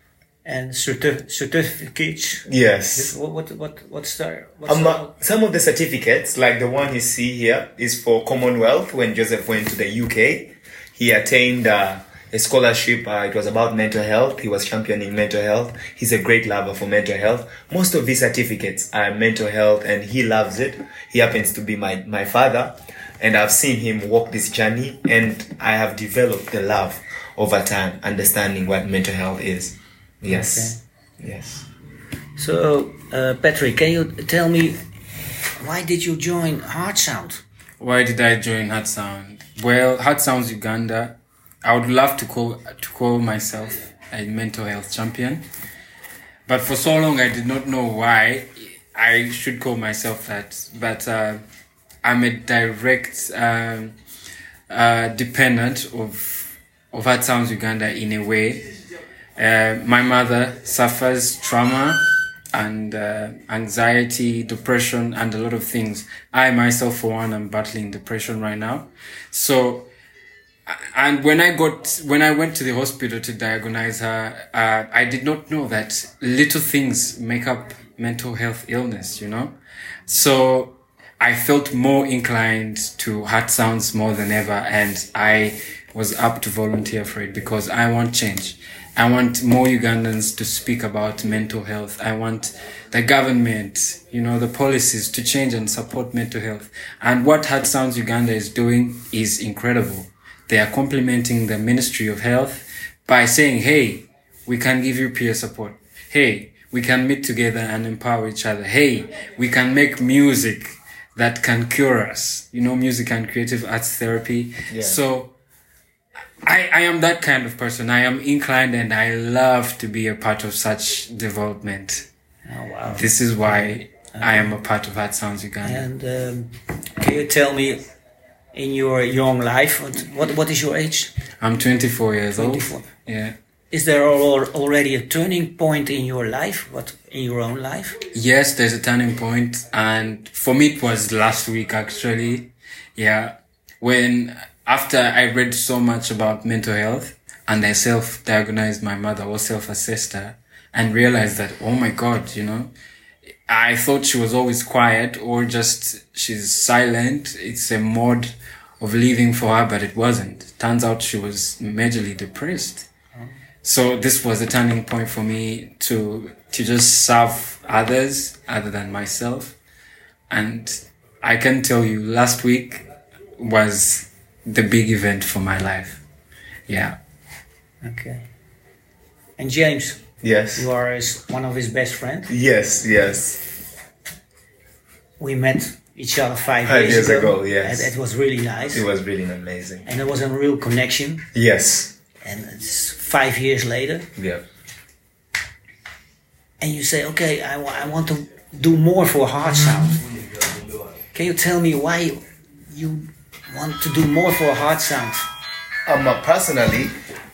and certi- certificates. Yes. What what what what's there? What's Um, uh, some of the certificates, like the one you see here, is for Commonwealth. When Joseph went to the UK, he attained uh, a scholarship. Uh, it was about mental health. He was championing mental health. He's a great lover for mental health. Most of these certificates are mental health, and he loves it. He happens to be my my father, and I've seen him walk this journey, and I have developed the love over time, understanding what mental health is. Yes. Yes. So, uh, Patrick, can you tell me why did you join Heart Sound? Why did I join Heart Sound? Well, Heart Sounds Uganda. I would love to call to call myself a mental health champion, but for so long I did not know why I should call myself that. But uh, I'm a direct um, uh, dependent of of Heart Sounds Uganda in a way. Uh, my mother suffers trauma and uh, anxiety, depression, and a lot of things. I myself, for one, am battling depression right now. So, and when I got, when I went to the hospital to diagnose her, uh, I did not know that little things make up mental health illness, you know? So I felt more inclined to heart sounds more than ever. And I was up to volunteer for it because I want change. I want more Ugandans to speak about mental health. I want the government, you know, the policies to change and support mental health. And what Heart Sounds Uganda is doing is incredible. They are complementing the Ministry of Health by saying, hey, we can give you peer support. Hey, we can meet together and empower each other. Hey, we can make music that can cure us. You know, music and creative arts therapy. Yeah. So I, I am that kind of person. I am inclined and I love to be a part of such development. Oh wow! This is why I am a part of Heart Sounds Uganda. And um, can you tell me, in your young life, what what, what is your age? I'm 24 years 24. old. Yeah. Is there already a turning point in your life? What in your own life? Yes, there's a turning point, and for me it was last week actually. Yeah, when after I read so much about mental health and I self-diagnosed my mother or self-assessed her and realized that oh my god, you know, I thought she was always quiet or just she's silent. It's a mode of living for her, but it wasn't. Turns out she was majorly depressed. So this was a turning point for me to to just serve others other than myself. And I can tell you last week was the big event for my life. Yeah. Okay. And James, Yes. you are his, one of his best friends. Yes, yes. We met each other five, Five years, years ago. ago, yes. And it was really nice. It was really amazing. and it was a real connection. Yes. And it's five years later, Yeah. and you say, okay, I I want to do more for Heart Sound. Mm-hmm. Can you tell me why you want to do more for Heart Sound? Um, uh, personally,